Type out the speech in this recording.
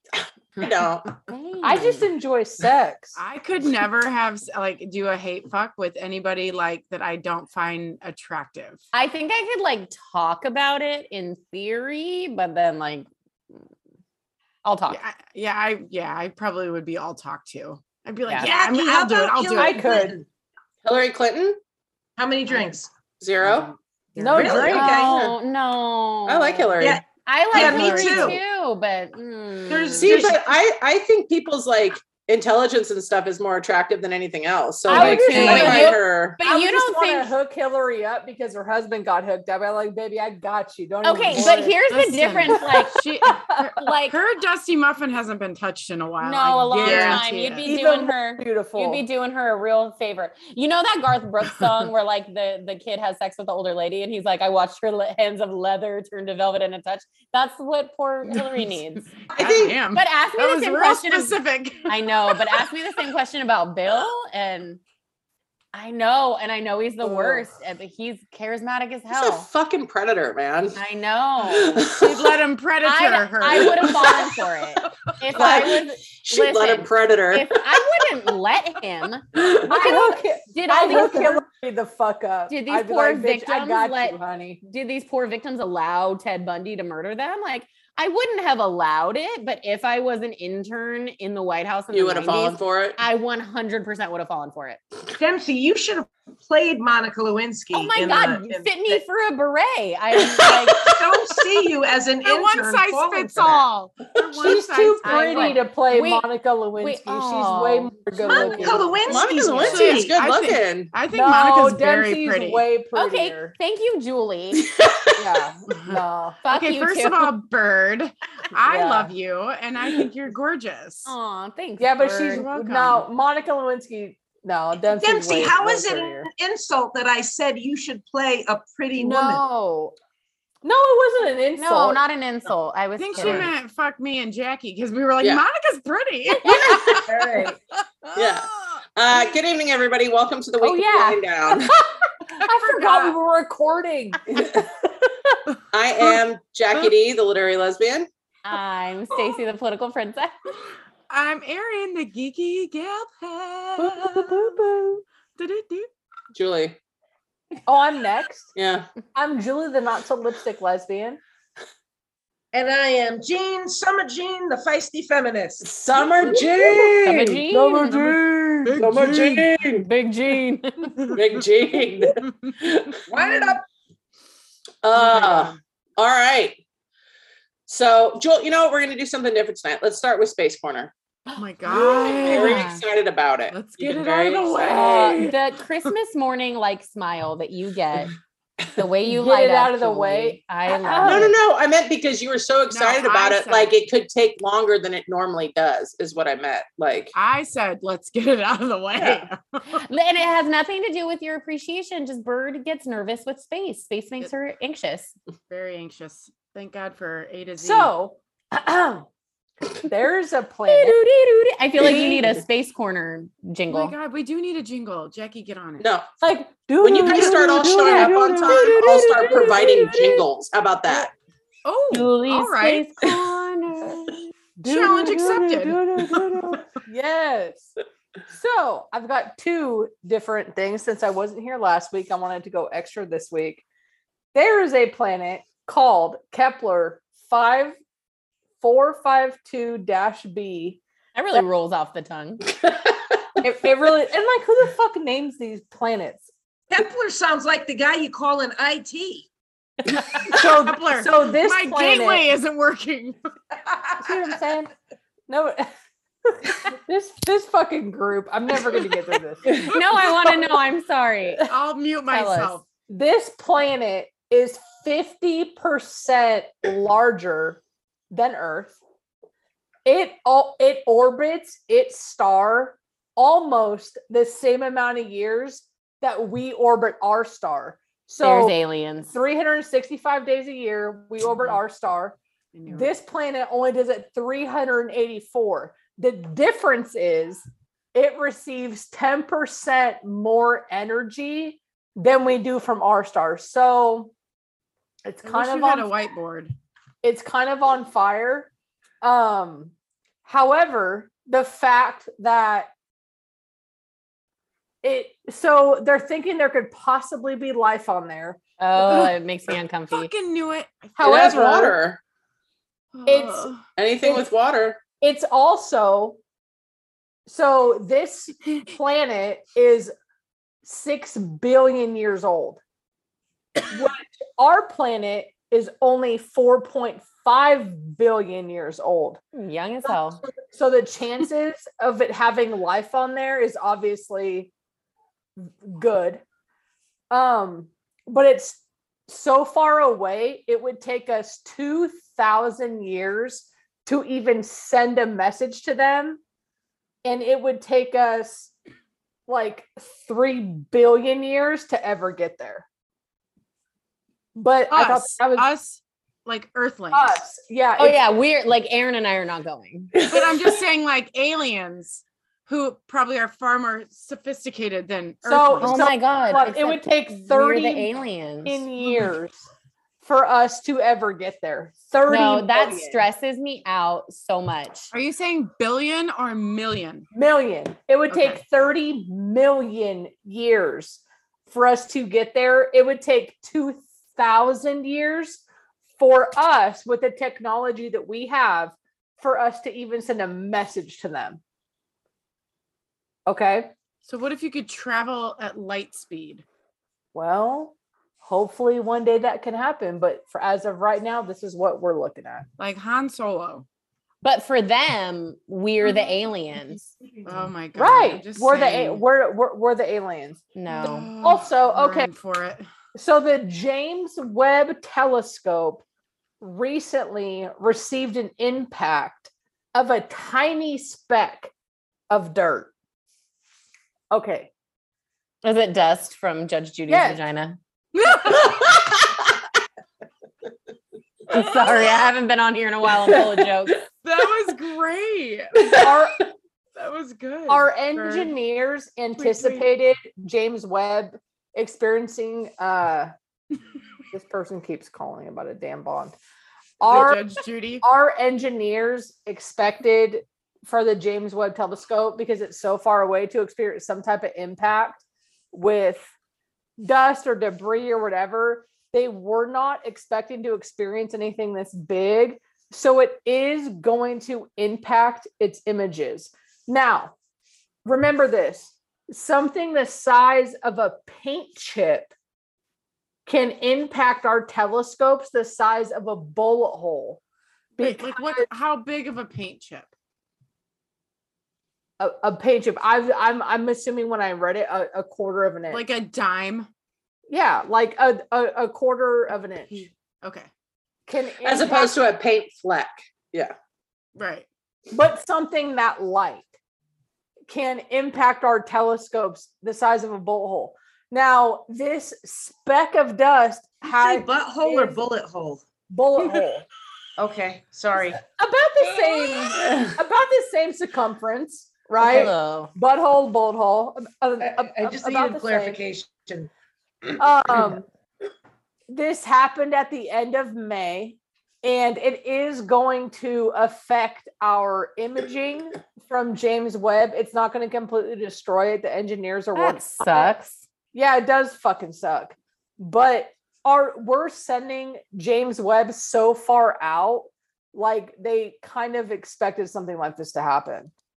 I don't. I just enjoy sex. I could never have like do a hate fuck with anybody like that I don't find attractive. I think I could like talk about it in theory, but then like I'll talk. Yeah, I- yeah, I yeah, I probably would be all talk to. I'd be like, Yeah. yeah, I'm, Jackie, how I'll do it. I'll do Hillary I could. Hillary Clinton How many drinks? zero. Um, No Really? drink. Oh no. I like Hillary. Yeah. I like Yeah, me too. too, but mm, There's- See, There's- but I I think people's like intelligence and stuff is more attractive than anything else. So I like, would too, but you- her. but I you would don't wanna think hook Hillary up because her husband got hooked up. I'm like, baby, I got you. Don't even Okay, worry." but here's Listen. the difference. Like She like her dusty muffin hasn't been touched in a while. no, I a long guarantee time. You'd be Even doing her beautiful. You'd be doing her a real favor. You know that Garth Brooks song where like the the kid has sex with the older lady and he's like, I watched her le- hands of leather turn to velvet in a touch. That's what poor Hillary needs. I think But ask me that the was same question. of- specific. I know, but ask me the same question about Bill and I know, and I know he's the Ugh. worst, but he's charismatic as he's a hell. fucking predator, man. I know. She'd let him predator I, her. I would have fallen for it if I was. She let him predator. If I wouldn't let him, look I at all. Did I all hook these poor Hillary the fuck up. Did these I'd poor like, victims got let- you, honey. did these poor victims allow Ted Bundy to murder them? Like, I wouldn't have allowed it, but if I was an intern in the White House in you the would have fallen for it. I 100% would have fallen for it. Dempsey, you should have played Monica Lewinsky. Oh my in God, the- in- fit me for a beret. I like, don't see you as an The intern. one size fits all. She's too pretty know. to play Wait, Monica Lewinsky. wait, She's oh. way more good looking. Monica Lewinsky. Monica Lewinsky is good I think- looking. I think no, Monica's very pretty. way okay, thank you, Julie. Yeah, no. Fuck okay, you first too. of all, Bird, I Yeah. love you and I think you're gorgeous. Aw, thanks. Yeah, but Bird. she's You're no Monica Lewinsky. No, Dempsey's Dempsey, way, how way is it an insult that I said you should play a pretty woman? No, no, it wasn't an insult. no, not an insult. I was. I was think she meant fuck me and Jackie because we were like, Yeah. Monica's pretty. All right. Yeah. Uh, good evening, everybody. Welcome to the week. Oh, yeah. of Going Down. I forgot we were recording. I am Jackie D, the literary lesbian. I'm Stacey, the political princess. I'm Erin, the geeky gal pal. Julie. Oh, I'm next. Yeah. I'm Julie, the not so lipstick lesbian. And I am Jean, Summer Jean, the feisty feminist. Summer Jean. Summer Jean. Summer Jean. Big Summer Jean. Jean. Big Jean. Big Jean. Wind it up. Uh, God. all right. So, Joel, you know what? We're going to do something different tonight. Let's start with Space Corner. Oh my god! I'm very god. excited about it. Let's You're get it out of the way. excited. Uh, the Christmas morning like smile that you get, the way you Get light it out of the way. I No, love No, it. no, no. I meant because you were so excited about I it. said- Like it could take longer than it normally does, is what I meant. Like, I said, let's get it out of the way. Yeah. And it has nothing to do with your appreciation. Just Bird gets nervous with space. Space makes her anxious. Very anxious. Thank God for A to Z. So, there's a planet. I feel like you need a space corner jingle. oh my God, we do need a jingle. Jackie, get on it. no. Like, When you guys start all showing up on time, I'll start providing jingles. How about that? Oh, Julie's all right. space corner. Challenge accepted. yes. So I've got two different things since I wasn't here last week. I wanted to go extra this week. There is a planet called Kepler 5452 B. That really rolls off the tongue. It, it really, and like, who the fuck names these planets? Kepler sounds like the guy you call in IT. So, Kepler, so this My planet, gateway isn't working. See what I'm saying? No, this this fucking group. I'm never gonna get through this. no, I want to know. I'm sorry. I'll mute Tell us. myself. This planet is 50% larger than Earth. It all it orbits its star almost the same amount of years that we orbit our star. So There's aliens. 365 days a year we orbit mm-hmm. our star. I knew it. This planet only does it 384. The difference is it receives 10% more energy than we do from our star. So it's I kind of on a whiteboard. it's kind of on fire. Um however, the fact that it so they're thinking there could possibly be life on there. Oh, it makes me uncomfortable. Fucking knew it. It has water. It's- Anything it's- with water. it's also so this planet is 6 billion years old which our planet is only 4.5 billion years old. Young as hell. so the chances of it having life on there is obviously good. Um but it's so far away it would take us 2000 years to even send a message to them. And it would take us like 3 billion years to ever get there but i thought Us, that was us, like Earthlings. us yeah Oh yeah, we're like Erin and I are not going. But I'm just saying, like aliens, who probably are far more sophisticated than So- Earthlings. Oh So, my god. but it would take 30 the aliens. in years for us to ever get there. 30 No, that billion. stresses me out so much. Are you saying billion or million? million. It would Okay. take 30 million years for us to get there. It would take 2000 years for us with the technology that we have for us to even send a message to them. Okay? So what if you could travel at light speed? Well, hopefully one day that can happen, but for as of right now this is what we're looking at. Like Han Solo. But for them, we're the aliens. Oh my god. Right. just We're the a- saying. we're, we're we're the aliens. No. Also, okay. for it. So the James Webb Telescope recently received an impact of a tiny speck of dirt. Okay. Is it dust from Judge Judy's Yes. vagina? I'm sorry, I haven't been on here in a while. I'm full of jokes. That was great. Our That was good. our engineers anticipated James Webb experiencing uh this person keeps calling about a damn bond. Our Judge Judy. our engineers expected for the James Webb telescope because it's so far away to experience some type of impact with dust or debris or whatever. They were not expecting to experience anything this big. So it is going to impact its images. Now, remember this something the size of a paint chip can impact our telescopes the size of a bullet hole. Wait, like what? How big of a paint chip? a, a paint chip. I've, I'm I'm assuming when I read it, a, a quarter of an inch. Like a dime? yeah, like a, a, a quarter of an inch. Okay, Can As opposed to a paint fleck. Yeah. right. but something that light can impact our telescopes the size of a bullet hole. Now, this speck of dust Say has butthole or bullet hole? bullet hole Okay, sorry. about the same about the same circumference, right? Hello. Butthole, bullet hole. uh, I, I just needed the same. clarification. um this happened at the end of may and it is going to affect our imaging from james webb it's not going to completely destroy it the engineers are working That it. sucks. yeah it does fucking suck but are we're sending james webb so far out like they kind of expected something like this to happen